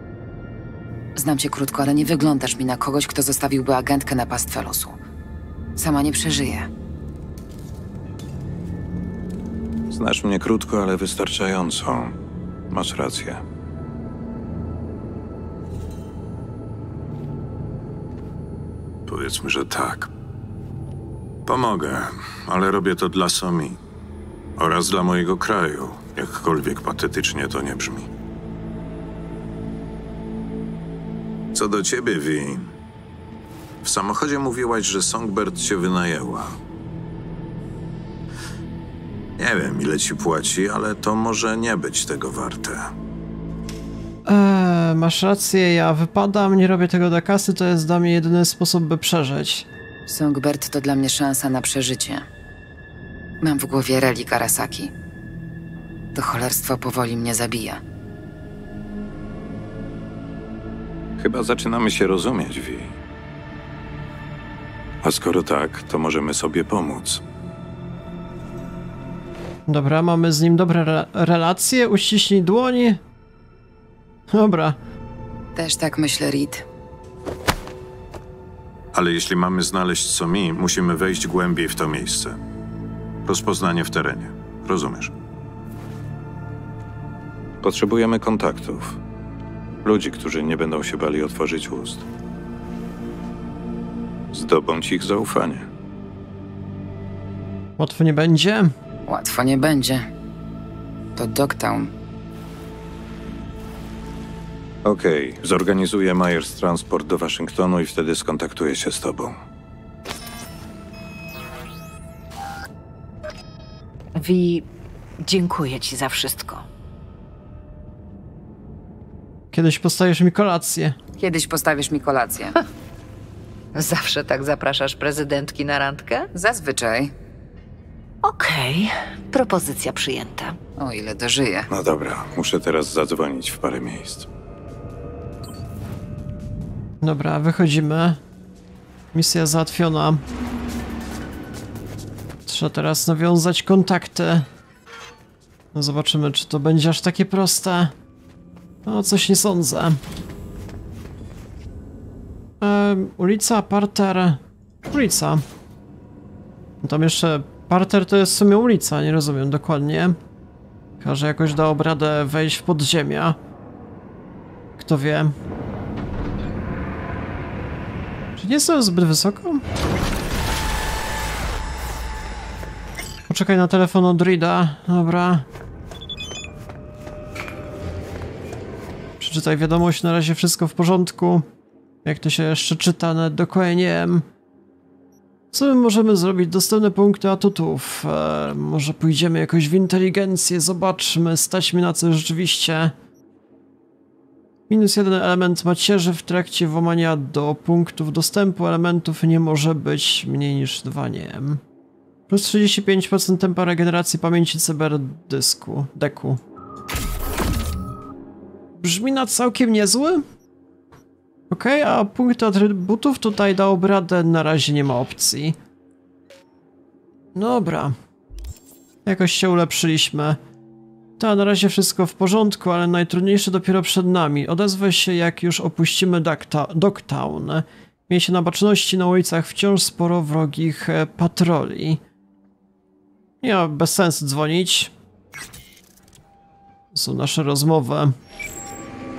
Znam cię krótko, ale nie wyglądasz mi na kogoś, kto zostawiłby agentkę na pastwę losu. Sama nie przeżyje. Znasz mnie krótko, ale wystarczająco. Masz rację. Powiedzmy, że tak. Pomogę, ale robię to dla Somi oraz dla mojego kraju, jakkolwiek patetycznie to nie brzmi. Co do ciebie, Vi, w samochodzie mówiłaś, że Songbird cię wynajęła. Nie wiem, ile ci płaci, ale to może nie być tego warte. Eee, masz rację, ja wypadam, nie robię tego dla kasy, to jest dla mnie jedyny sposób, by przeżyć. Songbird to dla mnie szansa na przeżycie. Mam w głowie relik Arasaki. To cholerstwo powoli mnie zabija. Chyba zaczynamy się rozumieć, Vi. A skoro tak, to możemy sobie pomóc. Dobra, mamy z nim dobre re relacje, uściśnij dłoń. Dobra, Też tak myślę, Reed. Ale jeśli mamy znaleźć Somi, musimy wejść głębiej w to miejsce. Rozpoznanie w terenie. Rozumiesz? Potrzebujemy kontaktów. Ludzi, którzy nie będą się bali otworzyć ust. Zdobądź ich zaufanie. łatwo nie będzie. Łatwo nie będzie. To Dogtown. Okej, zorganizuję Myers transport do Waszyngtonu i wtedy skontaktuję się z tobą. Wi, dziękuję ci za wszystko. Kiedyś postawisz mi kolację. Kiedyś postawisz mi kolację. Zawsze tak zapraszasz prezydentki na randkę? Zazwyczaj. Okej, propozycja przyjęta. O ile dożyję. No dobra, muszę teraz zadzwonić w parę miejsc. Dobra, wychodzimy. Misja załatwiona. Trzeba teraz nawiązać kontakty. No zobaczymy, czy to będzie aż takie proste. No, coś nie sądzę. Ehm, ulica, parter... Ulica. Tam jeszcze... Parter to jest w sumie ulica, nie rozumiem dokładnie. Chyba, że jakoś dałoby radę wejść w podziemia. Kto wie. Nie jestem zbyt wysoko? Poczekaj na telefon od Rida. Dobra. Przeczytaj wiadomość, na razie wszystko w porządku. Jak to się jeszcze czyta, nawet dokładnie nie wiem. Co my możemy zrobić? Dostępne punkty atutów. E, może pójdziemy jakoś w inteligencję, zobaczmy, stać mi na coś rzeczywiście. Minus jeden element macierzy w trakcie włamania do punktów dostępu elementów nie może być mniej niż dwa, nie wiem. Plus 35% tempa regeneracji pamięci cyberdysku, deku. Brzmi na całkiem niezły. Okej, a punkty atrybutów tutaj dałoby radę, na razie nie ma opcji. Dobra. Jakoś się ulepszyliśmy. Ta, na razie wszystko w porządku, ale najtrudniejsze dopiero przed nami. Odezwę się, jak już opuścimy Dogtown. Miejcie na baczności, na ulicach wciąż sporo wrogich e, patroli. Nie ma bez sensu dzwonić. To są nasze rozmowy.